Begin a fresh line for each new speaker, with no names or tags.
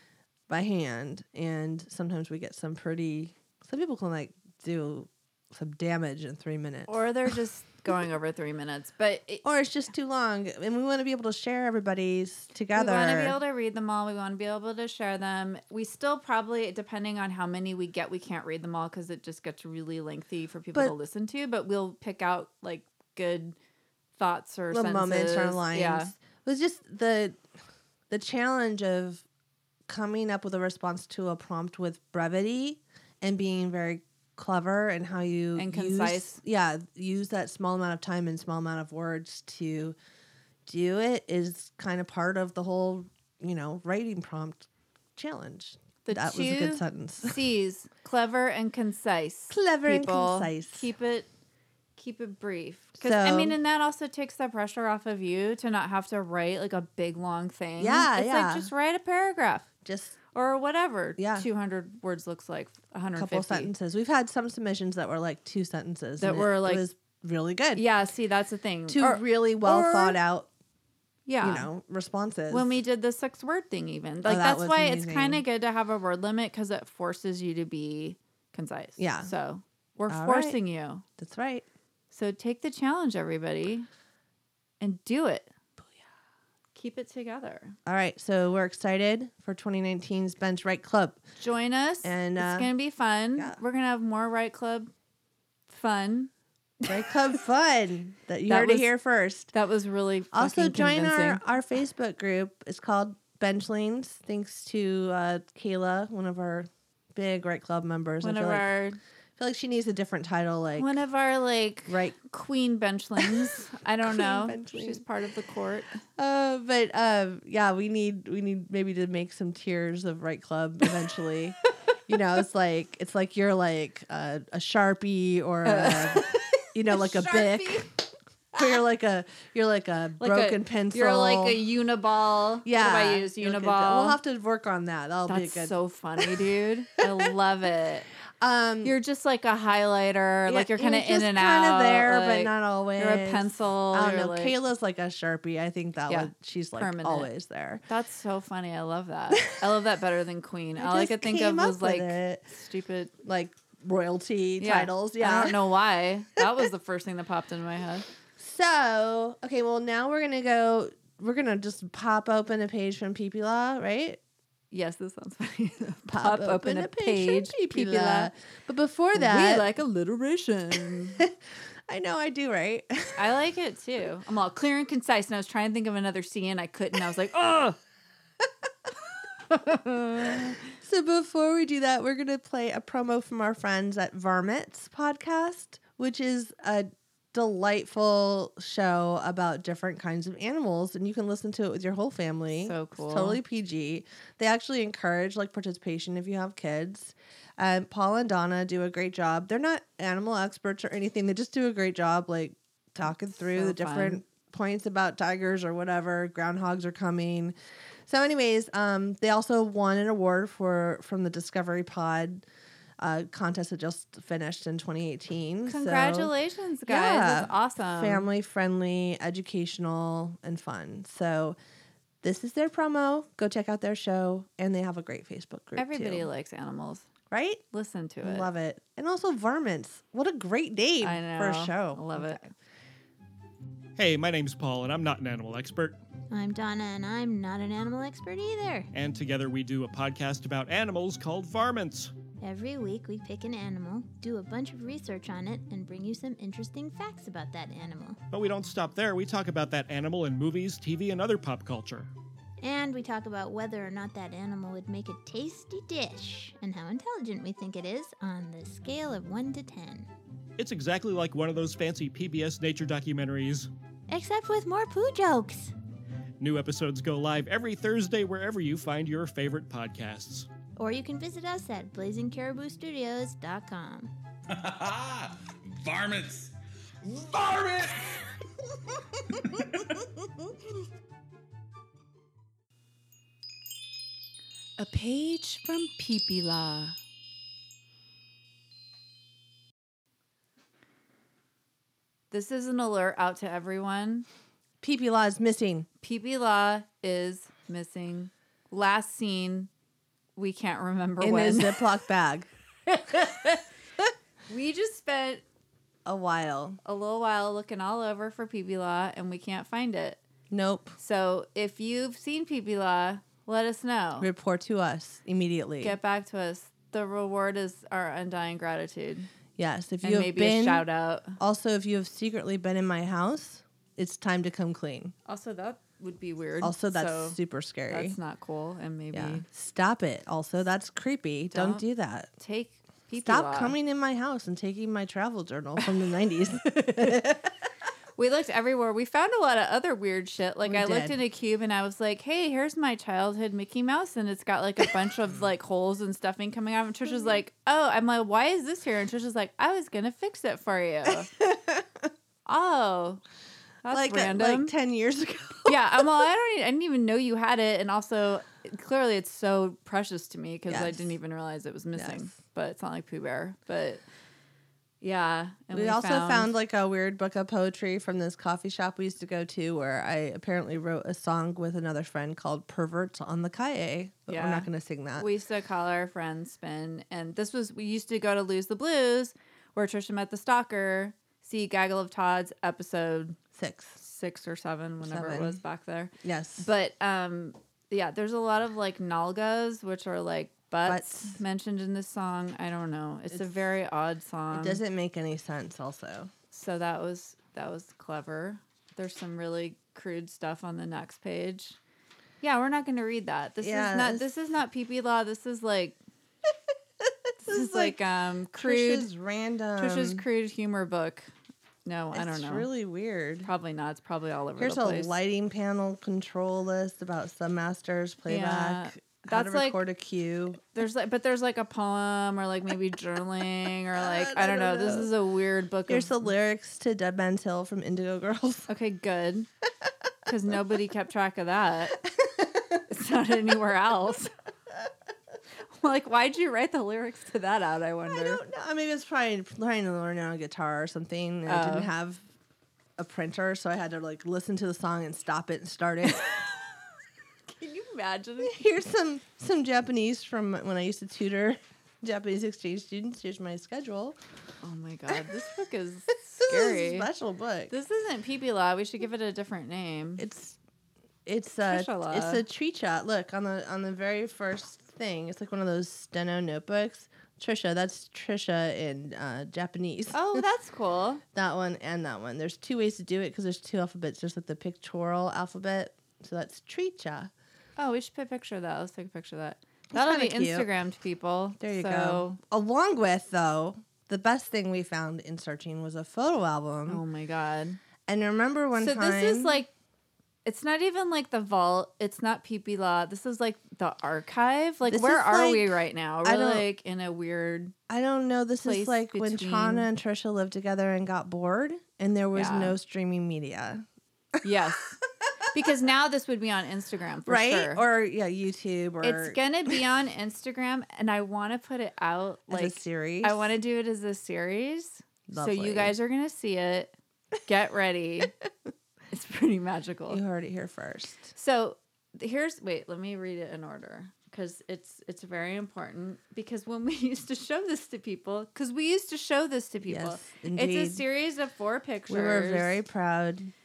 by hand, and sometimes we get some pretty. Some people can like do some damage in three minutes.
Or they're just going over three minutes. But it,
or it's just too long, and we want to be able to share everybody's
we
together.
want to be able to read them all. We want to be able to share them. We still probably, depending on how many we get, we can't read them all because it just gets really lengthy for people to
But-
listen to. But we'll pick out like good thoughts or
little moments or
sentences.
lines.
Yeah.
It was just the the challenge of coming up with a response to a prompt with brevity and being very clever and how you
And
use-
concise.
yeah, use that small amount of time and small amount of words to do it is kind of part of the whole, you know, writing prompt challenge.
The
that was a good
two-
sentence.
C's clever and concise.
Clever and concise.
Keep it keep it brief. Because I
So-
mean, and that also takes the pressure off of you to not have to write like a big long thing.
Yeah,
it's
yeah.
like just write a paragraph.
Just
or whatever
Yeah.
200 words looks like
a
150
couple sentences. We've had some submissions that were like two sentences
that
and it-
were
it
like
was really good.
Yeah, see, that's the thing.
Two
Or-
really well
or-
thought out,
yeah.
you know, responses.
when we did the six word thing even like
that
that's
was
why it's
amazing.
kind of good to have a word limit because it forces you to be concise
Yeah.
so we're
All right.
forcing you
That's right.
so take the challenge everybody and do it keep it together
All right. So we're excited for 2019's Bench Right Club.
join us
And, uh,
it's gonna be fun
yeah.
we're gonna have more right club fun
Right Club fun that you
That
heard it
was
here first.
that was really
Also,
fucking
join our,
convincing.
our Facebook group. It's called Bench Lanes. Thanks to uh, Kayla, one of our big Right Club members.
one
I
of
feel like,
our
I feel like she needs a different title. Like
one of our like
Right
queen benchlings i don't
Queen
know
benchling.
she's part of the court
Uh, but um, yeah, we need we need maybe to make some tiers of Right Club eventually. you know, it's like it's like you're like uh, a sharpie or a, you know like a bic. Or you're like a you're like a
Like a-
broken pencil.
You're like a uniball.
yeah.
What do I use?
you're like
Uniball.
a- we'll have to work on that. That'll
That's
be a good.
so funny, dude. I love it.
um,
You're just like a highlighter.
yeah,
like you're kind of in
just
and
kinda
out.
there, but
like,
not always.
You're a pencil.
I don't
you're
know.
like-
Kayla's like a sharpie. I think that
Yeah,
one she's like
permanent.
always there.
That's so funny. I love that. I love that better than queen.
I
All I
just
could think of
came up
was
with
like
it.
stupid
like royalty
yeah.
titles. Yeah.
I don't know why. That was the first thing that popped into my head.
So okay, well now we're gonna go. We're gonna just pop open a page from PP Law, right?
Yes, this sounds funny. Pop, open, a page.
PP
Peepee
Law. But before
We
that,
like alliteration.
I know I do, right?
I like it too. I'm all clear and concise, and I was trying to think of another C, and I couldn't. I was like, oh,
so before we do that, we're gonna play a promo from our friends at Varmints Podcast, which is a delightful show about different kinds of animals and you can listen to it with your whole family
So
It's
cool.
totally pg they actually encourage like participation if you have kids um, paul and donna do a great job they're not animal experts or anything they just do a great job like talking through
so
the different points about tigers or whatever groundhogs are coming so anyways um, they also won an award for from the discovery pod uh, contest that just finished in 2018 So-
congratulations, guys!
yeah.
That's awesome.
family friendly, educational, and fun. So this is their promo. Go check out their show, and they have a great Facebook group.
Everybody
too.
likes animals.
right?
Listen to it.
Love it, and also Varmints. What a great name
I know.
for a show.
I love it.
Hey, my name's Paul, and I'm not an animal expert.
I'm Donna, and I'm not an animal expert either.
And together we do a podcast about animals called Varmints.
Every week, we pick an animal, do a bunch of research on it, and bring you some interesting facts about that animal.
But we don't stop there, we talk about that animal in movies, TV, and other pop culture.
And we talk about whether or not that animal would make a tasty dish, and how intelligent we think it is on the scale of 1 to 10.
It's exactly like one of those fancy PBS nature documentaries.
Except with more poo jokes!
New episodes go live every Thursday wherever you find your favorite podcasts.
Or you can visit us at blazingcariboustudios.com.
Varmints! Varmints!
A page from Peepee Law. This is an alert out to everyone.
PP Law is missing.
Peepee Law is missing. Last seen, we can't remember
In a
when.
Ziploc bag.
we just spent
A while.
a little while looking all over for PB Law and we can't find it.
Nope.
So if you've seen PB Law, let us know.
Report to us immediately.
Get back to us. The reward is our undying gratitude
Yes, if you
and
have
maybe
been.
a shout out.
Also, if you have secretly been in my house, it's time to come clean.
Also, that would be weird.
Also, that's
So
super scary.
that's not cool. And maybe
Yeah. Stop it. Also, that's creepy. Don't,
Don't
do that.
take PB
Stop
Law.
coming in my house and taking my travel journal from the 90s.
We looked everywhere. We found a lot of other weird shit. Like
We
I
did.
looked in a cube and I was like, "Hey, here's my childhood Mickey Mouse," and it's got like a bunch of like holes and stuffing coming out. And Trish
Mm-hmm.
was like, "Oh," I'm like, "Why is this here?" And Trish was like, "I was gonna fix it for you." oh, that's
like,
random.
like 10 years ago.
yeah, I'm all. I don't. e- I didn't even know you had it. And also, clearly, it's so precious to me because I
Yes.
didn't even realize it was missing.
Yes.
But it's not like Pooh Bear. But Yeah. And
we, also found... like a weird book of poetry from this coffee shop we used to go to where I apparently wrote a song with another friend called Perverts on the Kaye. But
Yeah.
we're not going to sing that.
we used to call our friends spin and this was we used to go to lose the blues where trisha met the stalker see gaggle of todd's episode
Six.
six or seven whenever it
Seven.
was back there
Yes.
but um yeah there's a lot of like nalgas which are like butts,
Butts.
mentioned in this song i don't know it's, a
It's-
very odd song
it doesn't make any sense, also.
so that was that was clever there's some really crude stuff on the next page yeah we're not going to read that this
Yeah,
is not
this-
this is not pp law this is like this is like, um crude
Trisha's random.
Trisha's crude humor book no i don't
It's
know
really weird.
probably not it's probably all over
Here's
the
a
place
lighting panel control list about submasters, playback, how to
That's like-
record a cue.
there's like but there's like a poem or like maybe journaling or like
God,
i don't know. this
know.
is a weird book
Here's
of-
the lyrics to Dead Man's Hill from Indigo Girls.
Okay, good. Because nobody kept track of that. It's not anywhere else. like, why'd you write the lyrics to that out? I wonder.
I don't know. I mean, it's probably trying to learn on a guitar or something. And I
Oh.
didn't have a printer, so I had to like listen to the song and stop it and start it.
Can you imagine?
Here's some some Japanese from when I used to tutor Japanese exchange students. Here's my schedule.
Oh my god, this book is
This is
scary.
a special book.
This isn't PB Law. We should give it a different name.
It's it's a
Trishala.
it's a tree chat. Look on the on the very first thing. It's like one of those steno notebooks. Trisha, that's Trisha in uh, Japanese.
Oh, that's cool.
That one and that one. There's two ways to do it because there's two alphabets. There's like the pictorial alphabet, so that's Tricha.
Oh, we should put a picture of that. Let's take a picture of that.
That's
That'll be
kinda cute.
Instagrammed, people.
There you
so,
go. Along with though, the best thing we found in searching was a photo album.
Oh my god.
And remember one
so
time,
this is like it's not even like the vault it's not pp law this is like the archive like
This
where
is
are
like-
we right now
I
we're
don't-
like in a weird
I don't know. This
place
is like when
between-
Chana and Trisha lived together and got bored, and there was
Yeah.
no streaming media.
yes because now this would be on instagram for
right
sure.
or yeah youtube or
it's gonna be on instagram and i want to put it out
as
like
a series
i want to do it as a series so you
Lovely.
guys are gonna see it get ready it's pretty magical
you heard it here first
So th- here's wait, let me read it in order because it's it's very important because when we used to show this to people because we used to show this to people
Yes,
it's
indeed.
a series of four pictures
we were very proud